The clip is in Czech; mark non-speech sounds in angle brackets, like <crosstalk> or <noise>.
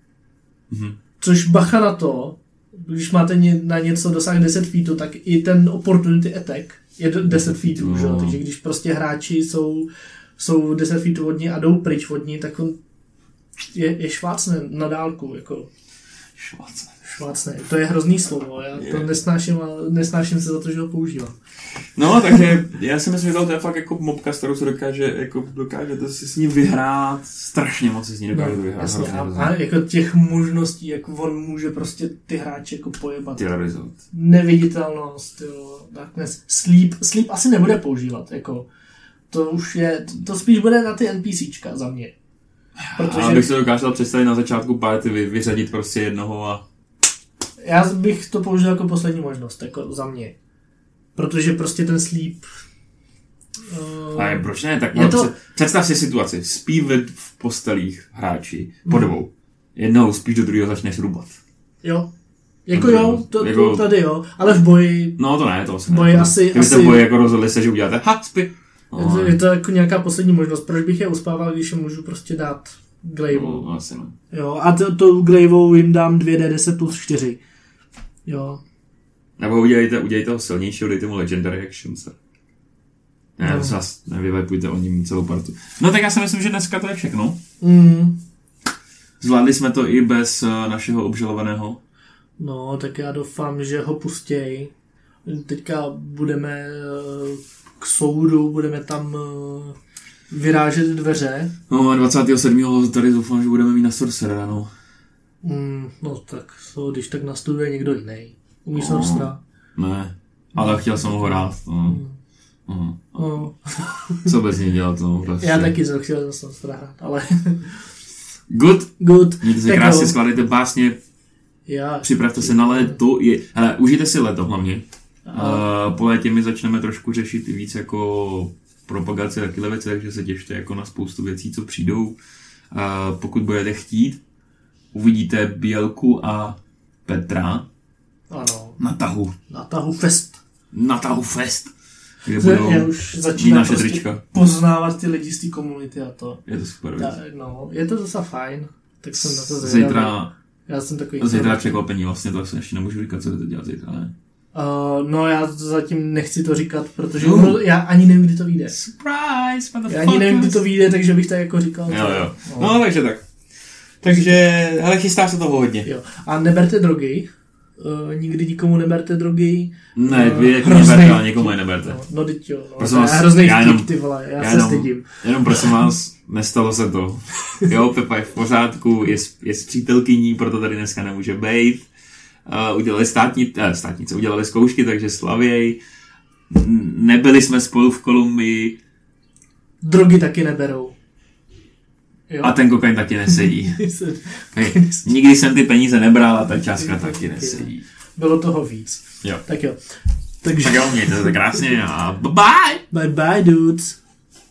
Mhm. Což bacha na to, když máte na něco dosah 10 feetů, tak i ten opportunity attack je do- 10 feetů, že? No. Takže když prostě hráči jsou, jsou 10 feetů od ní a jdou pryč od ní, tak on je, je švácne na dálku, jako Švace. švácne. To je hrozný slovo, já to Je. nesnáším, a nesnáším se za to, že ho používám. No, takže já si myslím, že tohle je fakt jako mobka, s kterou se dokáže, jako dokážete si s ní vyhrát, strašně moc si s ní dokážete No, vyhrát. jasně, a, a, jako těch možností, jak on může prostě ty hráče jako pojebat. Terrorizovat. Neviditelnost, jo, darkness. Sleep, sleep asi nebude používat, jako to už je, to spíš bude na ty NPCčka za mě. Protože... Abych si to dokázal představit na začátku party, vy, vyřadit prostě jednoho a... já bych to použil jako poslední možnost, jako za mě. Protože prostě ten sleep... Uh, Ale proč ne? Tak Je no, to- to... představ si situaci. Spí v, v postelích hráči. Po dvou. Jednou spíš do druhého začneš rubat. jo. Jako jo, to, Jako- to tady jo, ale v boji No to ne, to asi Boji ne. asi- Kdybyste asi- v boji jako rozhodli se, že uděláte ha, spí. Je, No, to, je to jako nějaká poslední možnost. Proč bych je uspával, když je můžu prostě dát glejvou? no, asi ne. Jo, a to, tou glejvou jim dám 2D10 plus 4. Jo. Nebo udělejte, udělejte ho silnějšího, dejte mu legendary actions. Ne, No. no. zase nevyvajpujte o ním celou partu. No tak já si myslím, že dneska to je všechno. Mm. Zvládli jsme to i bez uh, našeho obžalovaného. No, tak já doufám, že ho pustěj. Teďka budeme eh, k soudu, budeme tam eh, vyrážet dveře. No a 27. tady doufám, že budeme mít na Sorcerera, no. Mm, no tak, so, když tak nastuduje někdo jiný. Umíš No. Sorstra? Ne, ale chtěl jsem ho hrát. No. No. No, <laughs> Co bez něj dělat, no. <laughs> Prostě. já taky jsem chtěl Sorstra hrát, ale <laughs> Good. good. Mějte se krásně, skládejte básně, Já, připravte se na léto. Je, hele, užijte si léto hlavně. Uh, po létě my začneme trošku řešit i víc jako propagace a takové věci, takže se těšte jako na spoustu věcí, co přijdou. Uh, pokud budete chtít, uvidíte Bělku a Petra ano, na tahu. na tahu fest. Na tahu fest. Kde To budou já už začínám naše prostě trička. poznávat ty lidi z té komunity a to. Je to super věc. Ta, no, je to docela fajn. Tak jsem na to zvědavý. Zítra, Já jsem takový... zítra překvapení vlastně, to asi ještě nemůžu říkat, co jdete dělat zítra, ne? Uh, no já zatím nechci to říkat, protože No. no. já ani nevím, kdy to vyjde. Surprise, Já ani nevím, kdy to vyjde, takže bych tak jako říkal. Jo, to- jo. No, takže tak. Takže, hele, chystá se toho hodně. jo. A neberte drogy. Uh, nikdy nikomu neberte drogy. Ne, No, vy jako hrozný neberte, ale vtip. někomu je neberte. No, no teď jo. No. Prosím to vás, je hrozný já vtip, jenom- ty vole, já, já se jenom- stydím. Jenom prosím vás, nestalo se to. <laughs> Jo, Pepa je v pořádku, je, je s přítelkyní, proto tady dneska nemůže být. Uh, udělali státní, eh, státnice, udělali zkoušky, takže slavěj. Nebyli jsme spolu v Kolumbii Drogy taky neberou. Jo. a ten kokain taky nesedí. <laughs> Nikdy jsem ty peníze nebral a ta částka taky nesedí. Bylo toho víc. Jo. Tak jo. Takže Tak jo, mějte se krásně a bye bye! bye bye dudes.